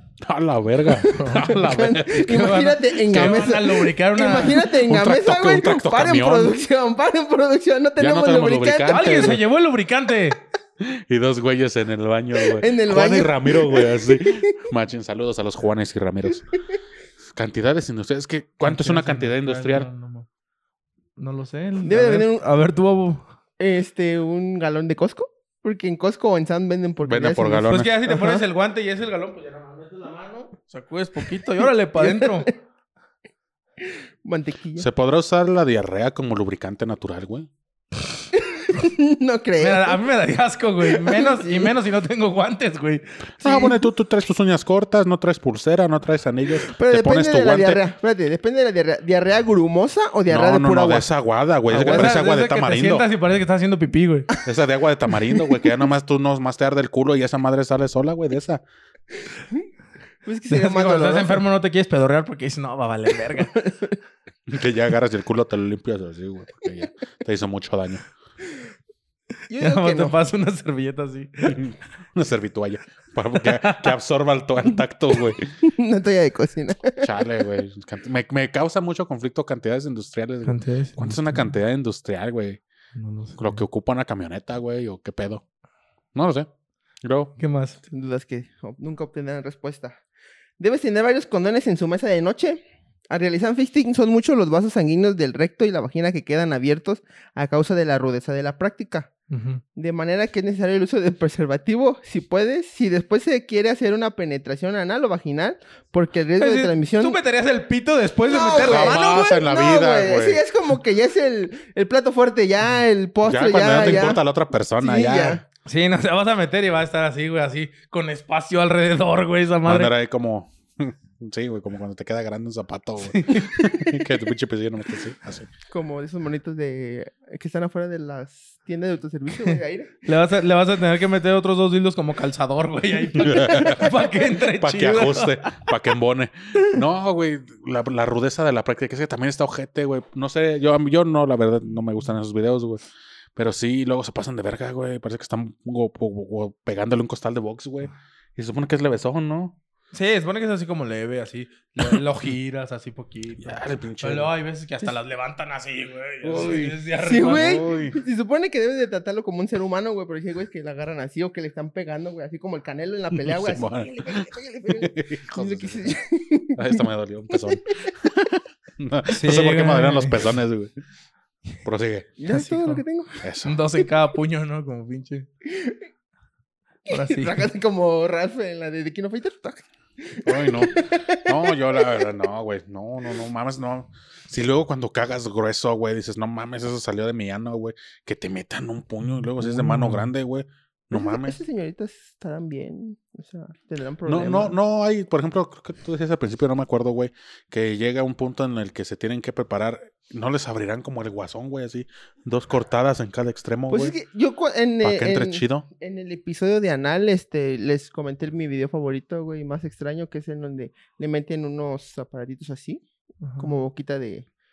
A la verga. A la verga. Imagínate en ¿Qué van Gamesa. a lubricar una... Imagínate en un Gamesa, tracto- güey. un tracto Paren camión. producción, paren producción. No tenemos, tenemos lubricante. lubricante. ¡Alguien se llevó el lubricante! Y dos güeyes en el baño, güey. En el Juan y baño. Ramiro, güey, así. Machín, saludos a los Juanes y Ramiros. Cantidades industriales. Es que, ¿cuánto es una cantidad industrial? No, no, no lo sé. Debe a de ver- venir un- A ver, tú, Bobo. Este, un galón de Costco. Porque en Costco o en San venden por Venden cantidades por industriales. galón. Pues que ya si te Ajá. pones el guante y es el galón, pues ya nada más metes la mano, sacudes poquito y órale, para adentro. Mantequilla. ¿Se podrá usar la diarrea como lubricante natural, güey? no creo. Mira, a mí me daría asco, güey. Menos y menos si no tengo guantes, güey. Ah, bueno, tú, tú traes tus uñas cortas, no traes pulsera, no traes anillos. Pero te depende pones tu de la guante. diarrea. Espérate, depende de la diarrea. ¿Diarrea grumosa o diarrea no, de no, pura no, de agua? esa aguada, güey. Esa que Esa- parece agua esa de que Te tamarindo. sientas y parece que estás haciendo pipí, güey. Esa de agua de tamarindo, güey, que ya nomás tú no más te arde el culo y esa madre sale sola, güey, de esa. Pues que sería Cuando más estás doloroso. enfermo no te quieres pedorrear porque dices, no, va a valer verga. Que ya agarras y el culo te lo limpias así, güey, porque ya te hizo mucho daño. Yo Y digo nada más que te no. paso una servilleta así. Una servitualla para que, que absorba el, to- el tacto, güey. Una toalla de cocina. Chale, güey. Cant- Me, me causa mucho conflicto cantidades industriales. güey. ¿Cuántas? ¿Cuánto es una cantidad industrial, güey? No lo sé. Lo que ocupa una camioneta, güey, o qué pedo. No lo sé. Creo. ¿Qué más? Sin dudas que ob- nunca obtendrán respuesta. Debes tener varios condones en su mesa de noche. Al realizar fisting son muchos los vasos sanguíneos del recto y la vagina que quedan abiertos a causa de la rudeza de la práctica. Ujú. De manera que es necesario el uso de preservativo, si puedes, si después se quiere hacer una penetración anal o vaginal, porque el riesgo Es de decir, transmisión... ¿Tú meterías el pito después de No, meter la güey, mano? Jamás güey, en la no, vida, güey. Sí, es como que ya es el, el plato fuerte, ya el ya postre, cuando ya, no te ya. importa la otra persona, Sí, ya. ya. Sí, no, se vas a meter y va a estar así, güey, así, con espacio alrededor, güey, esa Va a madre. andar ahí como. Sí, güey, como cuando te queda grande un zapato, güey. que tu pinche pesillo nomás te así, así. Como esos monitos de... eh, que están afuera de las tiendas de autoservicio, güey, ahí. Le vas, a, le vas a tener que meter otros dos dildos como calzador, güey, ahí para que entre Para que chido. ajuste, para que embone. No, güey, la, la rudeza de la práctica. Es que también está ojete, güey. No sé, yo, yo no, la verdad, no me gustan esos videos, güey. Pero sí, luego se pasan de verga, güey. Parece que están go- go- go- pegándole un costal de box, güey. Y se supone que es levesón, ¿no? Sí, se supone que es así como leve, así. Lo, lo giras así poquito. Ya, el pinche. Pero luego hay veces que hasta las levantan así, güey. así, Uy. desde arriba. Sí, güey. Uy. Se supone que debes de tratarlo como un ser humano, güey, pero hay güeyes que la agarran así o que le están pegando, güey, así como el canelo en la pelea, güey. así, Simón. pégale, pégale, pégale, pégale. Hijo Y de lo su- que se- Ay, Esta me dolió un pezón. no, no Sí, sé por qué me güey. dolieron los pezones, güey. Prosigue. Ya es Así todo como- lo que tengo. Eso. Son dos en cada puño, ¿no? Como pinche. Ahora sí. Rácate como Ralph en la de The King of Fighters. tac. Ay, no. No, yo la verdad, no, güey. No, no, no, mames, no. Si luego cuando cagas grueso, güey, dices, no mames, eso salió de mi ano, güey. Que te metan un puño y luego si es de Mm. mano grande, güey. No Esas- mames. Esas señoritas estarán bien. O sea, tendrán No, problemas. no, no hay, por ejemplo, creo que tú decías al principio, no me acuerdo, güey, que llega un punto en el que se tienen que preparar. No les abrirán como el guasón, güey, así, dos cortadas en cada extremo, Pues güey. es que yo cu- en, para eh, que entre en- chido. en el episodio de Anal, este, les comenté mi video favorito, güey, más extraño, que es en donde le meten unos aparatitos así. Ajá. como boquita de...